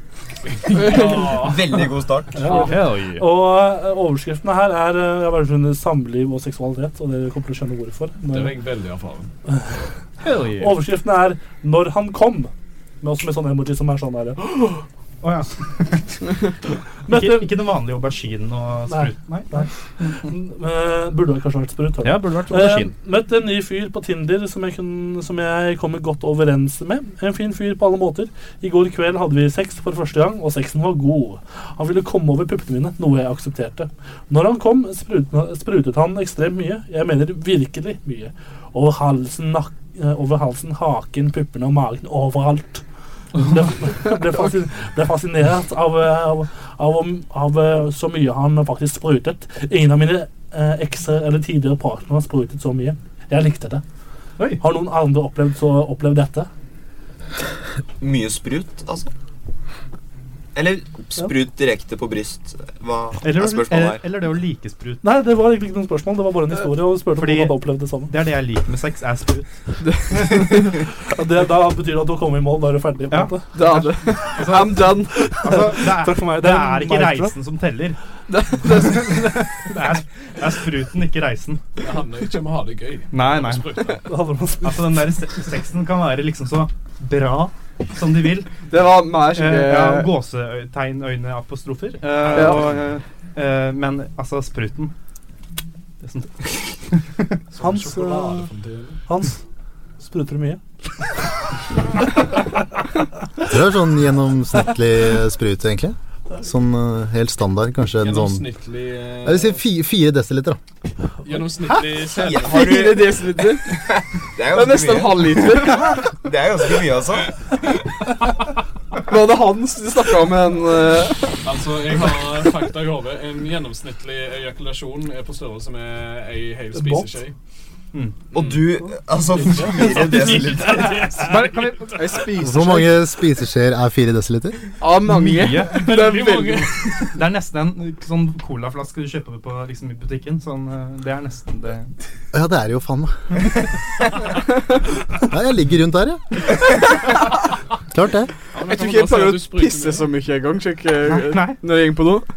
Veldig god start. Hell yeah. Og eh, overskriftene her er eh, jeg har vært under samliv og seksualitet, og dere kommer til å skjønne hvorfor. Det er Når, jeg veldig erfaren. Hell yeah. overskriftene er 'Når han kom', med oss med sånn emoji som er sånn her. Å, ja. ikke, ikke den vanlige auberginen og Nei. sprut? Nei. Eh, Burde vel kanskje vært sprut. hør du. Ja, burde vært Eh, aubergine. møtte en ny fyr på Tinder som jeg, kunne, som jeg kommer godt overens med. En fin fyr på alle måter. I går kveld hadde vi sex for første gang, og sexen var god. Han ville komme over puppene mine, noe jeg aksepterte. Når han kom, sprutet, sprutet han ekstremt mye. Jeg mener virkelig mye. Over halsen, nak eh, over halsen haken, puppene og magen. Overalt. Ble, ble, fascin, ble fascinert av, eh, av, av, om- av eh, så mye han faktisk sprutet. Ingen av mine eh, ekser eller tidligere partnere har sprutet så mye. Jeg likte det. Oi. Har noen andre opplevd, så opplevd dette? Mye sprut, altså. Eller sprut direkte på bryst. Hva Eh, Eller, er spørsmålet eller, her? eller det å like sprut. Nei, det var egentlig ikke noe spørsmål. Det var bare en historie. Og spurte Fordi- om han hadde opplevd det samme. Det er det jeg liker med sex, er sprut. Og det, da betyr det at du har kommet i mål. Da er du ferdig. på en Ja. måte. Det er det. I'm done. Altså, det er, Takk for meg. det en er ikke mantra. reisen som teller. Det er, det er spruten, ikke reisen. Det handler ikke om eh, å ha det gøy. Nei, nei. Sprute. Det handler om å- Altså, den der se- sexen kan være liksom så bra som de vil. Det var mer Eh, ja, skikkelig Gåsetegnøyne-apostrofer. Eh, Ja. og, eh, men altså, spruten Det er sånn- Hans, Sjokolade eh, fremdeles. Hans spruter du mye? Det er sånn gjennomsnittlig sprut, egentlig. Sånn eh, helt standard, kanskje en sånn Gjennomsnittlig eh, Jeg vil si fi- fire desiliter, da. Gjennomsnittlig selv. Ja, har Fire du, desiliter. det er Det er nesten ganske en mye. halv liter. Det er ganske mye, altså. Hva hadde Hans snakka om en eh, Altså, jeg har fakta i hodet. En gjennomsnittlig ejakulasjon er på størrelse med ei hel Båt. spiseskje. Og du Altså, fire desiliter. bare, kan vi, Jeg spiser Hvor mange spiseskjeer er fire desiliter? Av mange. Mye. Det er veldig mange. Det er nesten en sånn colaflaske du kjøper på liksom, i butikken. Sånn, eh, det er nesten det. Ja, det er det jo faen meg. Ja, jeg ligger rundt der, ja. Klart det. men Jeg tror kan ikke jeg pleier man bare si at du å spruter pisse mye? så mye engang. Sjekk Nei, nei. når jeg går på do.